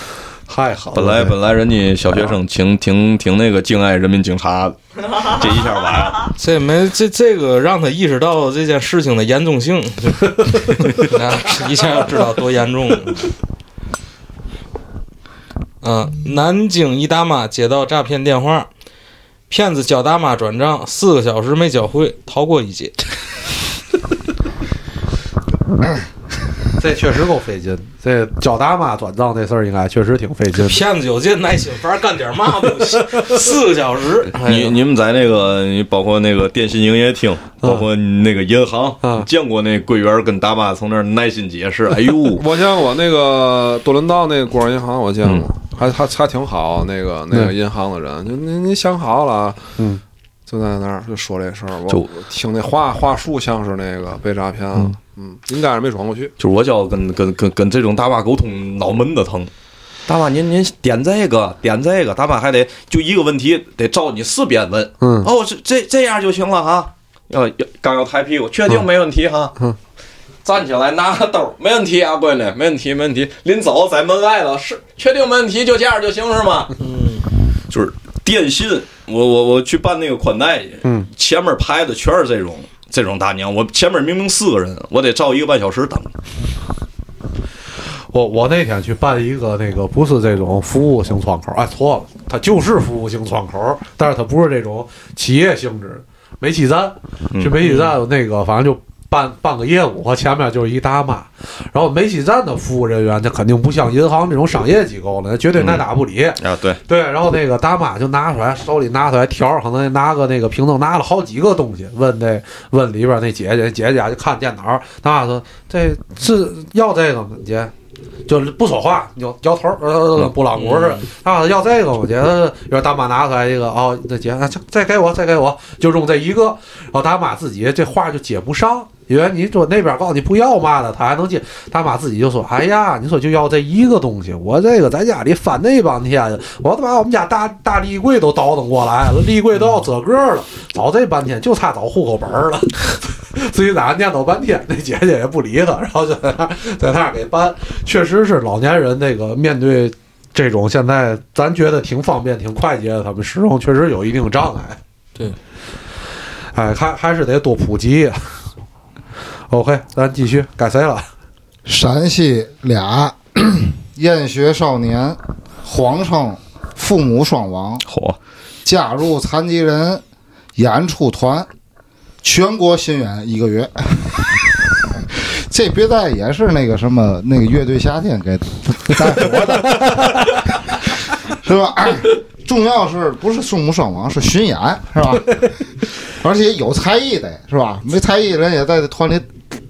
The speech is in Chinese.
太好了，本来这本来人家小学生挺挺挺那个敬爱人民警察的，哎 这一下完了。这没这这个让他意识到这件事情的严重性，那一下就知道多严重了。嗯、南京一大妈接到诈骗电话，骗子教大妈转账，四个小时没教会，逃过一劫。这确实够费劲。这教大妈转账这事儿应该确实挺费劲的。骗子有这耐心，反正干点嘛不行？四个小时，哎你呀你们在那个你包括那个电信营业厅，包括那个银行，嗯见过那柜员跟大妈从那儿耐心解释。哎呦我见过那个多伦道那个工商银行，我见嗯过，还还还挺好。那个那个银行的人，就你你想好了啊，嗯，就在那儿就说这事儿。我就我听那话话术像是那个被诈骗了，嗯，应该是没转过去。就是我叫跟跟跟跟这种大妈沟通，脑门子疼。大妈，您您点这个点这个，大妈还得就一个问题得照你四遍问。嗯哦，这这这样就行了哈。要要刚要抬屁股，确定没问题哈。嗯站起来拿个兜，没问题啊，闺女，没问题没问题。临走在门外了，是确定没问题，就这样就行是吗？嗯，就是电信，我我我去办那个宽带去，嗯，前面排的全是这种这种大娘，我前面明明四个人，我得照一个半小时等。我我那天去办一个那个不是这种服务型窗口，哎，错了，它就是服务型窗口，但是它不是这种企业性质。煤气站去煤气站那个，反正就办办个业务，和前面就是一大妈。然后煤气站的服务人员，他肯定不像银行这种商业机构了，那绝对爱答不理。啊，对，对，然后那个大妈就拿出来，手里拿出来条儿，可能拿个那个瓶子，拿了好几个东西，问那问里边那姐姐，姐姐家就看电脑儿，大妈说这是要这个吗？姐就是不说话，摇摇头儿，呃，拨浪鼓似的。大妈说要这个吗？姐，呃然后大妈拿出来一个，哦，那姐，啊这再给我，再给我，就用这一个。然后大妈自己这话就接不上。因为你说那边告诉你不要嘛的，他还能接。大妈自己就说：“哎呀，你说就要这一个东西，我这个在家里翻那半天，我他妈把我们家大大立柜都倒腾过来了，立柜都要折个了，找这半天就差找户口本儿了。”自己在那念叨半天，那姐姐也不理他，然后就 在那儿在那儿给搬。确实是老年人那个面对这种现在咱觉得挺方便、挺快捷的，他们使用确实有一定障碍。对，哎，还还是得多普及呀。OK，咱继续，该谁了？陕西俩 厌学少年谎称父母双亡，嚯，加入残疾人演出团，全国巡演一个月。 这别带也是那个什么那个乐队夏天给 带火的， 是吧？哎重要是不是父母双亡是巡演是吧？ 而且有才艺得是吧？没才艺人也在这团里